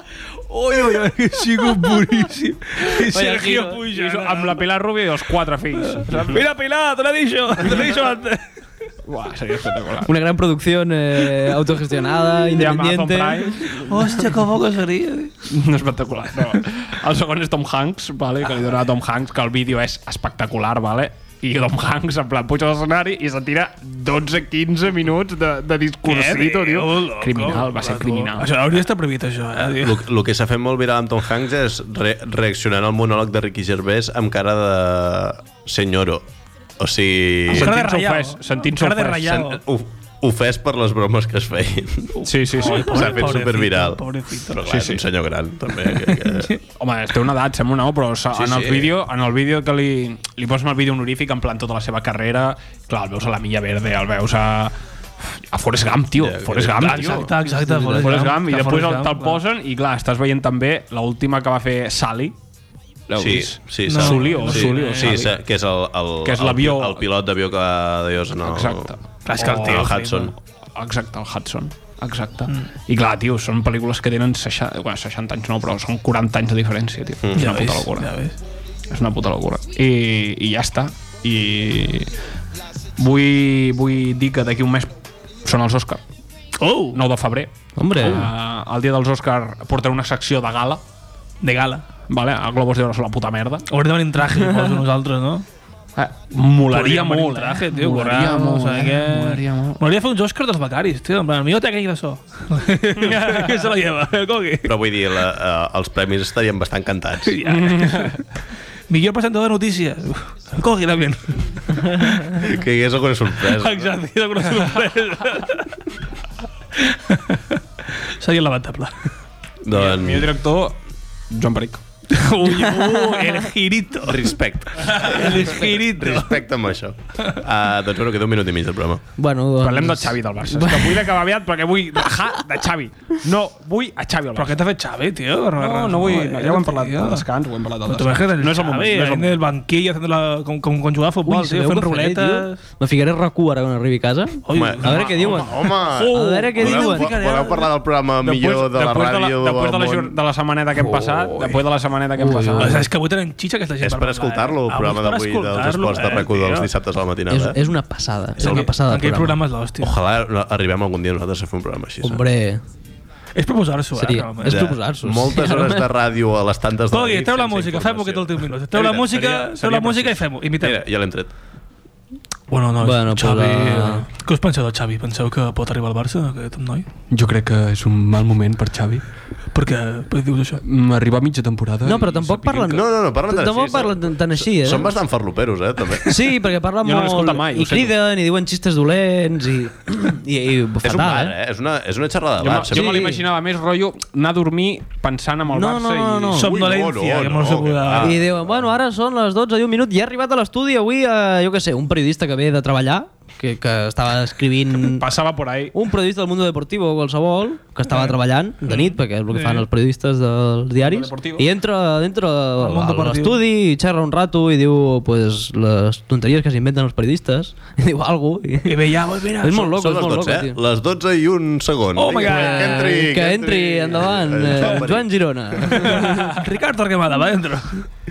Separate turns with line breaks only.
Ui, ui, ui, ha sigut boníssim. I Sergio
I
Puja.
això, amb la Pilar Rubio i els quatre fills. saps?
Mira, Pilar, te l'he dit jo. Te l'he dit jo antes.
Uah, seria espectacular.
Una gran producció eh, autogestionada,
De Amazon
independiente.
Prime.
Hòstia, que bo que seria.
No espectacular, però... El segon és Tom Hanks, vale, que li dona a Tom Hanks, que el vídeo és espectacular, vale? i Tom Hanks en plan puja a l'escenari i se tira 12-15 minuts de, de discursito, tio. Criminal, va ser criminal.
Això hauria d'estar prohibit, això, eh, tio.
El que s'ha fet molt viral amb Tom Hanks és re reaccionant al monòleg de Ricky Gervais amb cara de senyoro. O sigui...
Sentint-se
Cara de rayado.
ofès, sentint-se
Cara de
ofès.
rayado.
sent- of- ofès per les bromes que es feien.
Sí, sí, sí.
S'ha fet
pobrecito,
superviral.
pobrecito.
Però clar,
Sí, sí.
és un senyor gran, també. Que, que...
Home, té una edat, sembla una, però sí, en, el
sí.
vídeo, en el vídeo que li, li posen el vídeo honorífic en plan tota la seva carrera, clar, el veus a la Milla Verde, el veus a... A Forrest Gump, tio.
Ja,
Forrest Gump, tio.
Exacte, exacte.
Forrest Gump, i
Que
després el,
Forrest
te'l
Gump,
posen i clar, estàs veient també l'última que va fer Sally l'heu
Sí,
vist?
sí,
No.
s'ha-
Sully o
sí,
Sully o
sí,
Sally.
s'ha- que és el, el,
Que és
el, pi-
l'avió.
el pilot d'avió que deies no,
exacte
Clar, és que Oh. el
el
tio...
Hudson.
exacte, el Hudson Exacte. Mm. I clar, tio, són pel·lícules que tenen 60, bueno, 60 anys no, però són 40 anys de diferència, tio. Mm. És
Ja
una puta
ves,
locura.
ja ves.
És una puta locura. I, i ja està. I vull, vull dir que d'aquí un mes són els Òscar.
Oh!
9 de febrer.
Hombre,
Uh, el dia dels Òscar portaré una secció de gala.
De gala.
Vale? El Globos d'Or és la puta merda.
Haurem de venir en traje, suposo, nosaltres, no?
Eh,
Podríem
molaria
venir en
molt,
Ah,
eh?
traje, tio,
molaria
borrado,
molt,
sabe
eh?
què?
Molaria molt.
Molaria fer uns Oscars dels becaris, tio. En plan, millor té aquell de so. que se la lleva, el coqui.
Però vull dir, la, eh, els premis estarien bastant cantats.
Ja. millor presentador de notícies. El coqui, també.
Que hi hagués alguna sorpresa.
Exacte, era una sorpresa. Seria lamentable.
El millor
Doncs,
director, Joan Peric.
Ui, uh, el girito.
respecte.
El girito.
Respecte amb això. Uh, doncs bueno, queda un minut i mig del programa.
bueno, doncs...
Parlem del Xavi del Barça. És que vull acabar aviat perquè vull bajar de Xavi. No, vull a Xavi al
Però
Barça.
què t'ha fet Xavi, tio?
No, no vull...
Joder,
ja ho hem parlat
tio.
del descans, ho hem parlat del
Pero tú ves que
descans.
del
No és el moment. No és el
en el
moment.
banquillo haciendo la, con, con, con jugar a
Ui,
fútbol, tío,
sabeu
fent
què faré, tio?
ruletas.
Me ficaré a RAC1 ara quan arribi a casa.
Ui,
Home,
a veure què diuen.
Home!
A veure què
voleu,
diuen.
vo- voleu parlar del programa millor de la ràdio
de la, després de la,
del
jor-
món?
de la setmaneta que hem passat, després de la setmaneta que hem
O sea,
passat...
és que avui tenen xitxa aquesta gent
És per escoltar-lo,
Ah,
el programa
doncs
d'avui dels esports
eh,
de rac dels dissabtes a la matinada.
És,
eh?
és una passada. És una
Aquell,
passada de
aquell
programa.
programa és l'hòstia.
Ojalà no- arribem algun dia nosaltres a fer un programa així. eh?
Hombre,
És proposar-s'ho, eh?
Seria-
realment.
és
Ja.
proposar-s'ho.
Moltes hores de ràdio a les tantes de la
Cogui,
nit
treu la
sense
música, fem-ho
informació.
aquest últim minut. Treu la
Seria-
música, treu la
seria
música i
precís.
fem-ho, imitem.
Mira, ja l'hem tret.
Bueno, no,
Bueno,
Xavi...
però-
eh, Què us penseu del Xavi? Penseu que pot arribar al Barça, aquest noi?
Jo crec que és un mal moment per Xavi.
Per què per què dius això?
Arribar a mitja temporada...
No, però tampoc parlen...
No, no, no, parlen tant
Tampoc
així,
parlen
són-
tan, tan així, eh?
Són bastant farloperos, eh, també.
Sí, perquè parlen
Jo no
molt...
l'escolto mai, ho
I criden, i diuen xistes dolents, i... i, i fatal,
És un bar,
eh?
eh? És una, és una xerrada de
Jo,
bar.
me- jo me
sempre.
l'imaginava més rotllo anar a dormir pensant en el
No,
Barça
no, no, no.
i...
no, no,
Somnolència, que molt
no,
segura.
que-
I diuen, bueno, ara són les 12 i un minut i ha arribat a l'estudi avui, eh, jo què sé, un periodista que ve de treballar, que, que estava escrivint...
Passava por ahí.
Un periodista del Mundo Deportivo o qualsevol que estava treballant de nit, perquè és el que fan els periodistes dels diaris,
Deportivo.
i entra dintre
Mundo
a
Deportivo.
l'estudi, i xerra un rato i diu pues, les tonteries que s'inventen els periodistes, i diu alguna cosa.
I ve ja, oi, mira,
És molt loco,
Són
és
les
molt
12,
loco,
eh?
tio. Eh,
Les 12 i un segon.
Oh my God.
Que entri,
que, entri, endavant. Eh, Joan
Joan Perill.
Girona.
Ricardo Arquemada, va dentro.